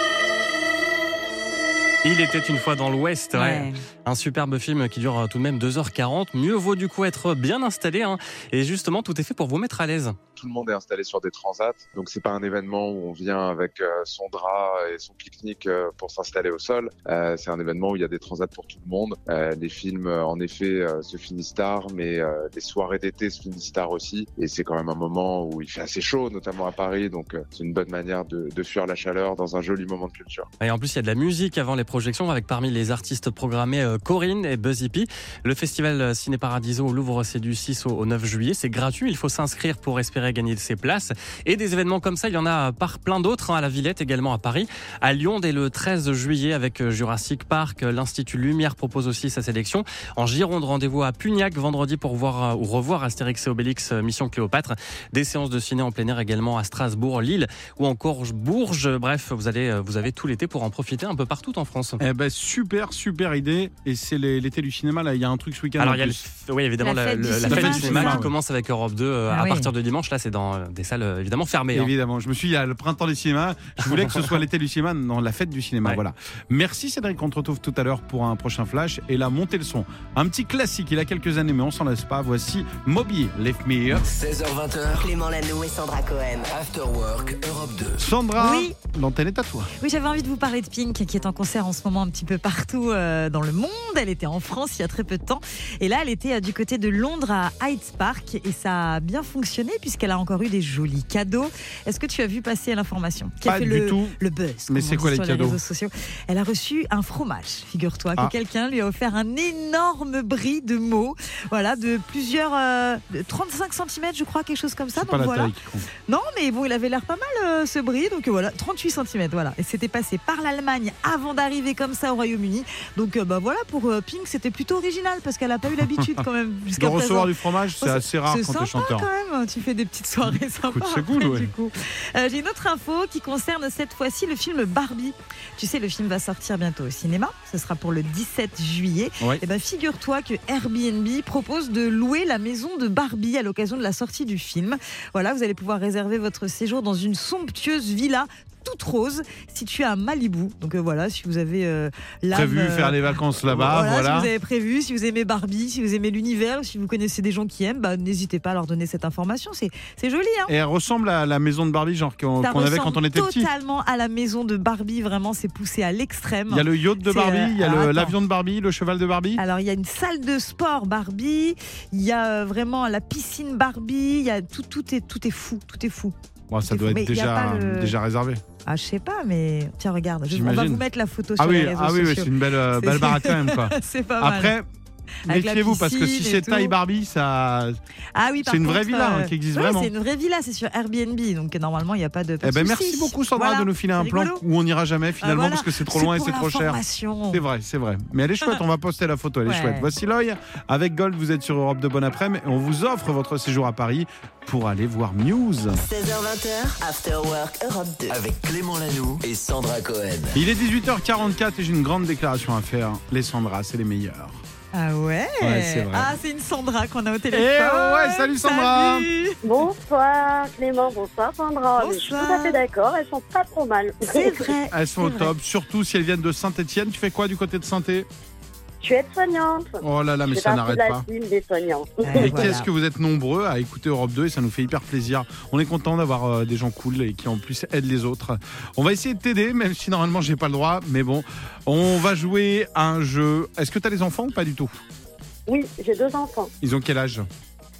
Il était une fois dans l'Ouest. ouais. Ouais. Un superbe film qui dure euh, tout de même 2h40. Mieux vaut du coup être bien installé. hein. Et justement, tout est fait pour vous mettre à l'aise. tout le monde est installé sur des transats. Donc c'est pas un événement où on vient avec euh, son drap et son pique-nique euh, pour s'installer au sol. Euh, c'est un événement où il y a des transats pour tout le monde. Euh, les films, euh, en effet, euh, se finissent tard, mais euh, les soirées d'été se finissent tard aussi. Et c'est quand même un moment où il fait assez chaud, notamment à Paris. Donc euh, c'est une bonne manière de, de fuir la chaleur dans un joli moment de culture. Et en plus, il y a de la musique avant les projections avec parmi les artistes programmés euh, Corinne et Buzz Hippie. Le festival euh, Ciné Paradiso au Louvre, c'est du 6 au- au 9 juillet. C'est gratuit. Il faut s'inscrire pour espérer gagner ses places. Et des événements comme ça, il y en a par plein d'autres. hein, à la Villette également à Paris. À Lyon, dès le 13 juillet avec euh, Jurassic Park, euh, l'Institut Lumière propose aussi sa sélection. En Gironde, rendez-vous à Pugnac vendredi pour voir euh, ou revoir Astérix et Obélix euh, Mission Cléopâtre. Des séances de ciné en plein air également à Strasbourg, Lille ou encore Bourges. Bref, vous, allez, euh, vous avez tout l'été pour en profiter un peu partout en France. Eh ben, super, super idée. Et c'est les- l'été du cinéma, là, il y a un truc ce week-end. Alors en il y a le plus. f- oui, évidemment La la, fête du le- la cinéma, fête du c'est cinéma ça, qui ouais. commence avec Europe 2 euh, Ah à oui. partir de dimanche. Là, c'est dans euh, des salles euh, évidemment fermées. hein. Évidemment, je me suis dit, il y a le printemps des cinémas. Je voulais que ce soit l'été du cinéma, non, la fête du cinéma. Ouais. Voilà. Merci Cédric, on te retrouve tout à l'heure pour un prochain flash. Et là, montez le son. Un petit classique, il y a quelques années, mais on s'en lasse pas. Voici Moby, Left Me Up. 16h20h. Clément Lanoux et Sandra Cohen. After Work Europe 2. Sandra, Oui. l'antenne est à toi. Oui, j'avais envie de vous parler de Pink qui est en concert en ce moment un petit peu partout euh, dans le monde. Elle était en France il y a très peu de temps. Et là, elle était euh, du côté de Londres à Hyde Park et ça a bien fonctionné puisqu'elle a encore eu des jolis cadeaux. Est-ce que tu as vu passer l'information Qui a Pas fait du le, Ah, tout. le buzz Mais comme on c'est quoi dit les sur cadeaux réseaux sociaux. Elle a reçu un fromage, figure-toi, Ah. que quelqu'un lui a offert un énorme bris de mots. Voilà, de plusieurs. euh, de 35 cm, je crois, quelque chose comme ça. C'est Donc pas la voilà. taille qui compte. Non, mais bon, il avait l'air pas mal euh, ce bris, donc euh, voilà, 38 cm, voilà. Et c'était passé par l'Allemagne avant d'arriver comme ça au Royaume-Uni. Donc euh, bah voilà, pour euh, Pink, c'était plutôt original parce qu'elle n'a pas eu l'habitude quand même De jusqu'à recevoir présent. du fromage, c'est Oh, assez rare c'est quand t'es sympa, chanteur. Quand même, hein, tu fais des petites soirées sympas. Écoute, c'est cool, après, ouais. du coup. Euh, J'ai une autre info qui concerne cette fois-ci le film Barbie. Tu sais, le film va sortir bientôt au cinéma. Ce sera pour le 17 juillet. Ouais. Et ben, figure-toi que Airbnb propose de louer la maison de Barbie à l'occasion de la sortie du film. Voilà, vous allez pouvoir réserver votre séjour dans une somptueuse villa toute rose située à Malibu. Donc euh, voilà, si vous avez euh, l'âme, Prévu euh, faire les vacances là-bas, voilà, voilà. Si vous avez prévu, si vous aimez Barbie, si vous aimez l'univers, si vous connaissez des gens qui aiment, bah, n'hésitez pas à leur donner cette information. C'est c'est joli. Hein Et elle ressemble à la maison de Barbie, genre qu'on Ça qu'on avait ressemble quand on était petit. Totalement à la maison de Barbie, vraiment, c'est poussé à l'extrême. Il y a le yacht de C'est, Barbie, euh, il y a alors, le- attends. Ah, l'avion de Barbie, le cheval de Barbie. Alors il y a une salle de sport Barbie, il y a euh, vraiment la piscine Barbie, il y a tout, tout est tout est fou, tout est fou. Bon, Oh, ça il doit faut- mais être il y a déjà, pas le- déjà réservé. Ah je sais pas, mais tiens regarde, je- on va J'imagine. vous mettre la photo Ah sur oui, les réseaux ah oui, oui, c'est sociaux. une belle, euh, C'est- belle baraque quand même. Quoi. c'est pas mal. Après, Avec la méfiez-vous parce que si piscine et c'est tout. taille Barbie, ça, ah oui, par c'est une vraie contre, villa hein, euh, qui existe ouais, vraiment. c'est une vraie villa, c'est sur Airbnb, donc normalement il n'y a pas de. pas Eh de ben, soucis. merci beaucoup Sandra Voilà. de nous filer un c'est plan rigolo. Bah où on n'ira jamais finalement voilà. parce que c'est trop loin et pour c'est trop cher. l'information. C'est vrai, c'est vrai. Mais elle est chouette, on va poster la photo, elle est Ouais. chouette. Voici l'œil. Avec Gold, vous êtes sur Europe de Bon Après-midi et on vous offre votre séjour à Paris pour aller voir Muse. 16h20h, After Work Europe 2. Avec Clément Lanoux et Sandra Cohen. Il est 18h44 et j'ai une grande déclaration à faire. Les Sandra, c'est les meilleurs. Ah ouais. Ouais, c'est vrai. Ah c'est une Sandra qu'on a au Eh téléphone. ouais, salut Sandra Salut. Bonsoir Clément, bonsoir Sandra. Mais Je suis Bonsoir. tout à fait d'accord, elles sont pas trop mal. C'est vrai. Elles sont c'est au vrai. top, surtout si elles viennent de Saint-Etienne. Tu fais quoi du côté de saint étienne tu es soignante. Oh là là, mais C'est ça n'arrête partie de la pas. team des soignants. Ouais, Et Euh, voilà. qu'est-ce que vous êtes nombreux à écouter Europe 2 et ça nous fait hyper plaisir. On est content d'avoir euh, des gens cool et qui en plus aident les autres. On va essayer de t'aider, même si normalement j'ai pas le droit, mais bon, on va jouer à un jeu. Est-ce que t'as les enfants ou pas du tout Oui, j'ai deux enfants. Ils ont quel âge